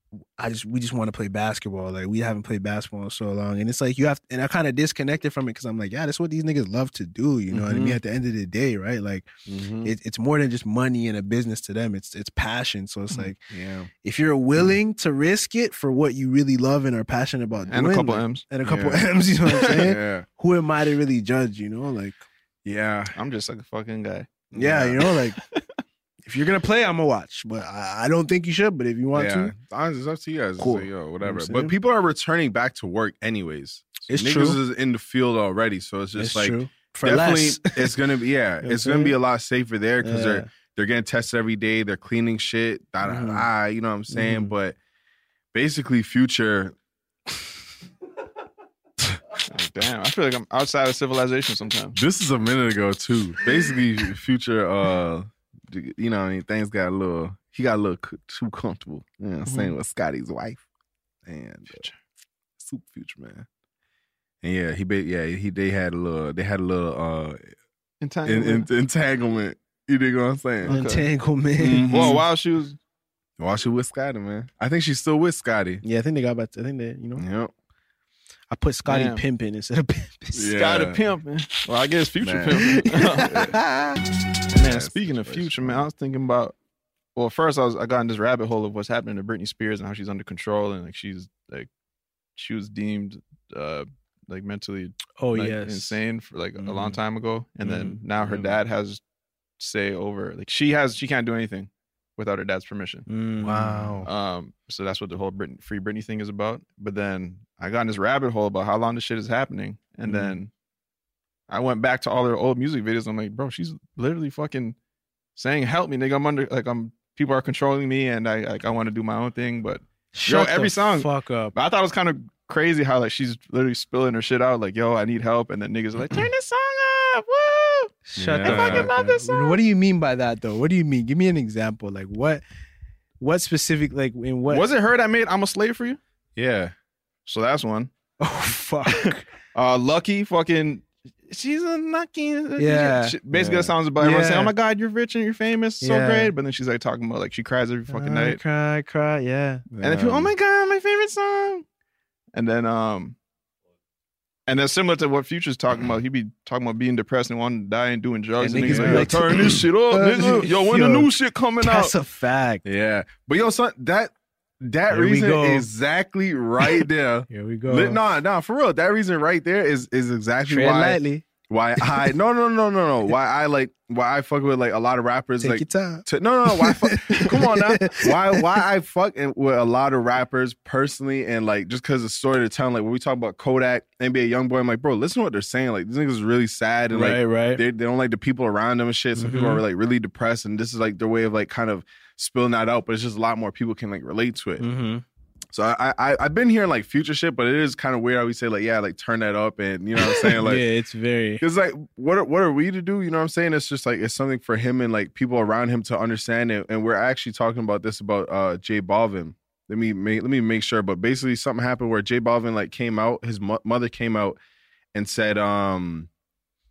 I just we just want to play basketball. Like we haven't played basketball in so long, and it's like you have. And I kind of disconnected from it because I'm like, yeah, that's what these niggas love to do. You know what I Mhm. Mm-hmm. mean? At the end of the day, right? Like Mm. it, it's more than just money and a business to them. It's it's passion. So Mm-hmm. it's like yeah. if you're willing to risk it for what you really love and are passionate about, And a doing, couple like- M's. and a couple Yeah. M's. You know what I'm saying? yeah. Who am I to really judge? You know, like Yeah. I'm just like a fucking guy. yeah, you know, like if you're gonna play, I'm gonna watch. But I, I don't think you should. But if you want yeah. to, Honestly, it's up to you guys. It's Cool. like, yo, whatever. I'm but saying? people are returning back to work anyways. So It's niggas true. is in the field already, so it's just it's like true. For definitely less. it's gonna be yeah, You know it's what I'm gonna be a saying? lot safer there because Yeah. they're they're getting tested every day, they're cleaning shit, da da Mhm. da. You know what I'm saying? Mhm. But basically, future. Like, Oh, damn, I feel like I'm outside of civilization sometimes. This is a minute ago too. Basically, future. Uh, you know, what I mean, things got a little. He got a little c- too comfortable. You know, what I'm Mm-hmm. saying with Scotty's wife and uh, super future man. And yeah, he. Ba- yeah, he. They had a little. They had a little uh en- en- Entanglement. entanglement. You dig what I'm saying? Okay. Mm-hmm. Entanglement. Mhm. mm-hmm. Whoa, wow, she was. Watch it with Scotty, man. I think she's still with Scotty. Yeah, I think they got about. I think they, you know, Yep. I put Scotty Damn. Pimpin instead of Pimpin. Yeah. Scotty Pimpin. Well, I guess future Man. pimpin. Man, That's speaking of the first future, one. man, I was thinking about. Well, first I was I got in this rabbit hole of what's happening to Britney Spears and how she's under control and like she's like she was deemed uh like mentally Oh like, yes, insane for like a long Mhm. time ago, and then Mhm. now her Yeah. dad has say over like she has she can't do anything without her dad's permission. Mm. Um, so that's what the whole Brit- free Britney thing is about. But then I got in this rabbit hole about how long this shit is happening, and Mhm. then I went back to all her old music videos. I'm like, bro, she's literally fucking saying, "Help me, nigga! I'm under like I'm people are controlling me, and I like I want to do my own thing." But Shut every the song- Fuck up. but I thought it was kind of crazy how like she's literally spilling her shit out, like, "Yo, I need help," and then niggas are like, "Turn this song up, woo!" Shut Yeah. the I fucking fuck love up. this song. What do you mean by that though? What do you mean? Give me an example. Like what? What specific? Like in what? Was it her that made "I'm a Slave for You"? Yeah. So that's one. Oh fuck. Uh, Lucky fucking. She's unlucky. Yeah. She- basically, Yeah. that sounds about everyone saying, Yeah. "Oh my God, you're rich and you're famous, so Yeah. great." But then she's like talking about like she cries every fucking I night, Cry, cry, yeah. and Um, if you, "Oh my God, my favorite song," and then um, and then similar to what Future's talking about, he be talking about being depressed and wanting to die and doing drugs, and, And niggas niggas like, be "Yo, like, "Turn this shit up, nigga. Yo, when the Yo, new shit coming out?" That's a fact. Yeah. But yo, son, that that Here we reason go. exactly right there. Here we go. Li- Nah, nah, for real. That reason right there is is exactly Tread why lightly. why I no no no no no why I like why I fuck with like a lot of rappers Take like your time. to- no, no, no. Why? Fuck, come on now. Why? Why I fuck in- with a lot of rappers personally, and like just because the story of the town. Like when we talk about Kodak, NBA YoungBoy, I'm like, bro, listen to what they're saying. Like these niggas really sad, and like right. they, they don't like the people around them and shit. Some people Mhm. are like really depressed, and this is like their way of like kind of spilling that out. But it's just a lot more people can like relate to it. Mm-hmm. So I, I I've been hearing like future shit, but it is kind of weird. how we say like yeah, like turn that up, and you know what I'm saying like. yeah, it's very. Cause like what are, what are we to do? You know what I'm saying? It's just like it's something for him and like people around him to understand it. And we're actually talking about this about uh Jay Balvin. Let me make, let me make sure. But basically, something happened where Jay Balvin like came out. His mo- mother came out and said um